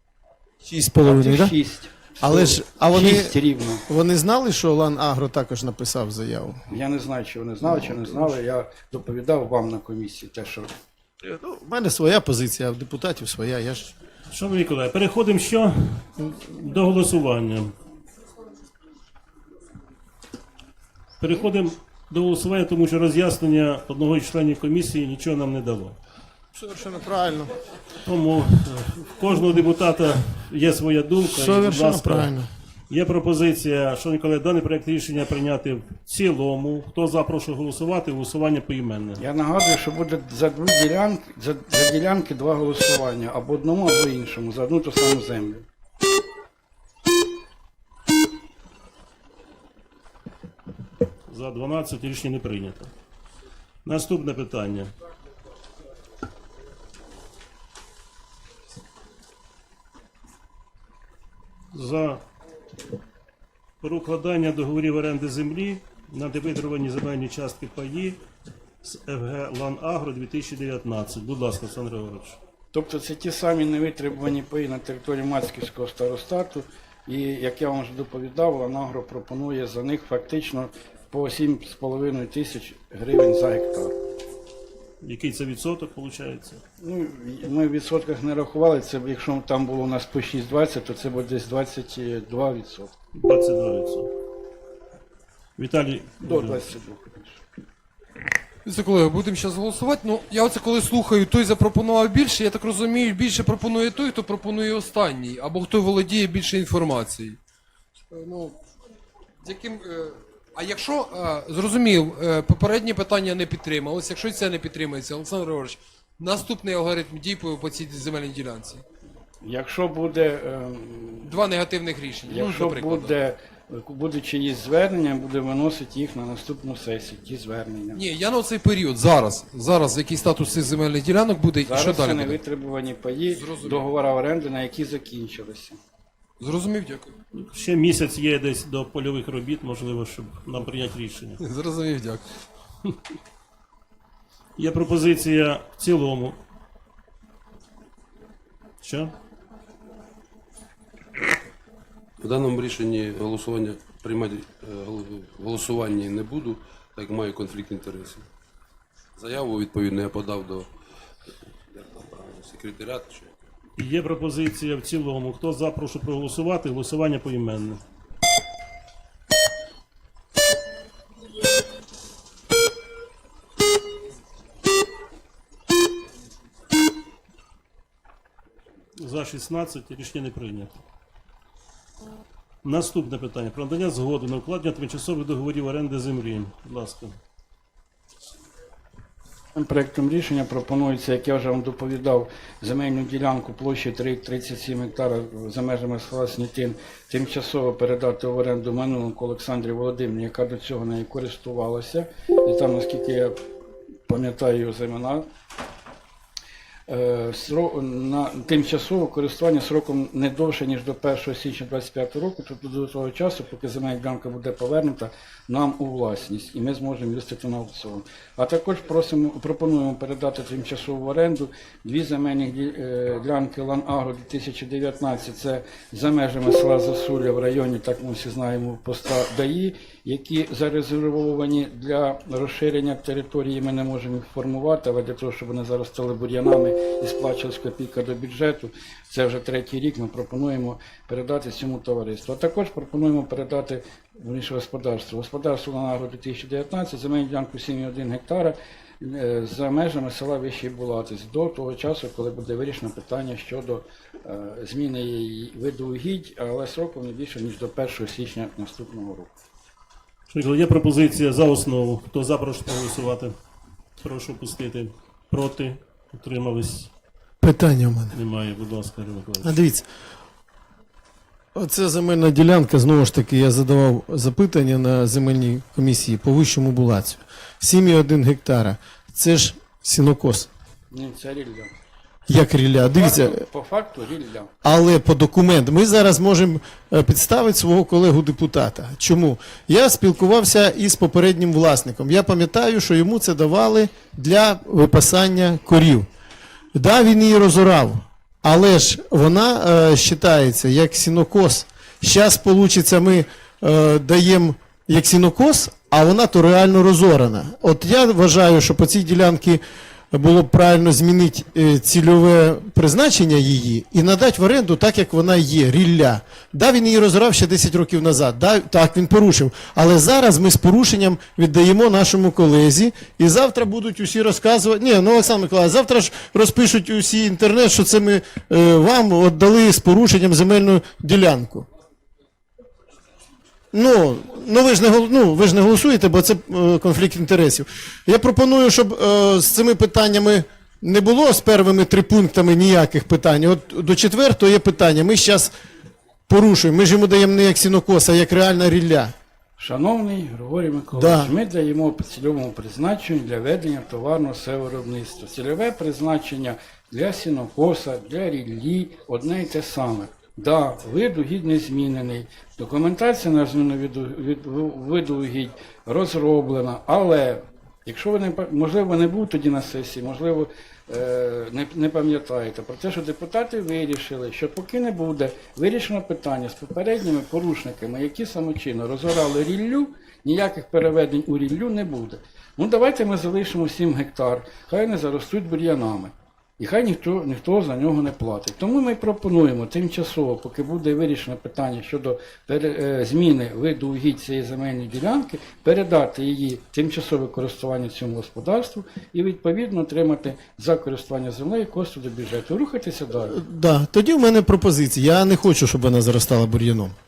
Шість з половиною, Це так? 6. Але ж- а вони- 6 рівно. Вони знали, що Лан Агро також написав заяву. Я не знаю, чи вони знали, чи не знали. Я доповідав вам на комісії те, що Ну, в мене своя позиція, а в депутатів своя. Я ж Шановні колеги, переходимо що? До голосування. Переходимо до голосування, тому що роз'яснення одного із членів комісії нічого нам не дало. совершенно правильно. Тому е, в кожного депутата є своя думка. і, будь Совершенно ласка, правильно. Є пропозиція, шановні колеги, даний проект рішення прийняти в цілому. Хто за, прошу голосувати, голосування поіменне. я нагадую, що буде за дві ділянки, за, за ділянки два голосування, або одному, або іншому, за одну ту саму землю. За 12 рішення не прийнято. Наступне питання. За прокладання договорів оренди землі на невитребувані земельні частки паї з ФГ Лан Агро 2019. Будь ласка, Олександр Григорович. Тобто це ті самі невитребувані паї на території Мацьківського старостату, і як я вам вже доповідав, Ланагро пропонує за них фактично по 7,5 тисяч гривень за гектар. Який це відсоток виходить? Ну, ми в відсотках не рахували, це якщо там було у нас по 6,20, то це буде десь 22 відсотки. 22%. Віталій, До 22. Це колеги, будемо зараз голосувати. Ну, я оце коли слухаю, той запропонував більше, я так розумію, більше пропонує той, хто пропонує останній, або хто володіє більше інформації. Е, Ну, з яким. А якщо, е, зрозумів, е, попереднє питання не підтрималось, якщо це не підтримується, Олександр Григорович, наступний алгоритм дій по, по цій земельній ділянці. Якщо буде, ем, Два негативних рішення. ну, якщо буде, буде чиїсь звернення, буде виносити їх на наступну сесію, ті звернення. Ні, я на цей період, зараз. Зараз який статус цих земельних ділянок буде і Зараз що це далі буде? невитребувані паї, Зрозумів. договори оренди, на які закінчилися. Зрозумів, дякую. Ще місяць є десь до польових робіт, можливо, щоб нам прийняти рішення. Зрозумів, дякую. Є пропозиція в цілому. Що? В даному рішенні голосування приймати е, гол- в голосуванні не буду, так маю конфлікт інтересів. Заяву відповідно я подав до секретаріату. Є пропозиція в цілому. Хто за, прошу проголосувати. Голосування поіменне. За 16 рішення не прийнято. Наступне питання. Про надання згоди на укладення тимчасових договорів оренди землі. Будь ласка. Проектом рішення пропонується, як я вже вам доповідав, земельну ділянку площі 37 гектара за межами села Снітин тимчасово передати в оренду минулому Олександрі Володимирівні, яка до цього нею користувалася. І там, наскільки я пам'ятаю сро- на тимчасове користування сроком не довше, ніж до 1 січня 2025 року, тобто до того часу, поки земельна ділянка буде повернута нам у власність, і ми зможемо вистати на аукціон. А також просимо, пропонуємо передати тимчасову оренду дві земельні е, ділянки Ланагро 2019, це за межами села Засуля в районі, так ми всі знаємо, поста ДАІ, які зарезервовані для розширення території, ми не можемо їх формувати, але для того, щоб вони зараз стали бур'янами і сплачувалась копійка до бюджету, це вже третій рік, ми пропонуємо передати цьому товариству. А також пропонуємо передати верніше господарству. Господарство Ланагро 2019, земельну ділянку 7,1 гектара е, за межами села Вищий Булатись до того часу, коли буде вирішено питання щодо е, зміни її виду угідь, але сроком не більше, ніж до 1 січня наступного року. Є пропозиція за основу. Хто за, прошу проголосувати. Прошу пустити. Проти. Утримались. Питання в мене. Немає. Будь ласка, А дивіться. Оце земельна ділянка, знову ж таки, я задавав запитання на земельній комісії по вищому булацю. 7,1 гектара. Це ж сінокос. Ні, це рілля. Як рілля. Дивіться, По факту рілля. але по документу ми зараз можемо е, підставити свого колегу депутата. Чому? Я спілкувався із попереднім власником. Я пам'ятаю, що йому це давали для випасання корів. Да, він її розорав, але ж вона е, вважається як сінокос. Зараз, вийде, ми е, даємо як сінокос, а вона то реально розорана. От я вважаю, що по цій ділянці було б правильно змінити е, цільове призначення її і надати в оренду так, як вона є, рілля. Да, він її розорав ще 10 років назад. Да, так, він порушив. Але зараз ми з порушенням віддаємо нашому колезі, і завтра будуть усі розказувати. Ні, ну Олександр Миколаївич, завтра ж розпишуть усі інтернет, що це ми е, вам віддали з порушенням земельну ділянку. Ну, ну ви ж не ну, ви ж не голосуєте, бо це е, конфлікт інтересів. Я пропоную, щоб е, з цими питаннями не було з первими три пунктами ніяких питань. От до четвертого є питання. Ми зараз порушуємо. Ми ж йому даємо не як сінокос, а як реальна рілля. Шановний Григорій Миколаївич, Да. ми даємо по цільовому призначенню для ведення товарного севиробництва. Цільове призначення для сінокоса, для ріллі одне й те саме. Да, вид не змінений, документація на зміну виду, від, виду угідь розроблена, але якщо ви не можливо не був тоді на сесії, можливо, е, не, не пам'ятаєте про те, що депутати вирішили, що поки не буде вирішено питання з попередніми порушниками, які самочинно розорали ріллю, ніяких переведень у ріллю не буде. Ну давайте ми залишимо 7 гектар, хай не заростуть бур'янами. І хай ніхто, ніхто за нього не платить. Тому ми пропонуємо тимчасово, поки буде вирішено питання щодо пере- е, зміни виду угідь цієї земельної ділянки, передати її тимчасове користування цьому господарству і відповідно отримати за користування землею кошти до бюджету. Рухатися далі. Да, тоді в мене пропозиція. Я не хочу, щоб вона заростала бур'яном.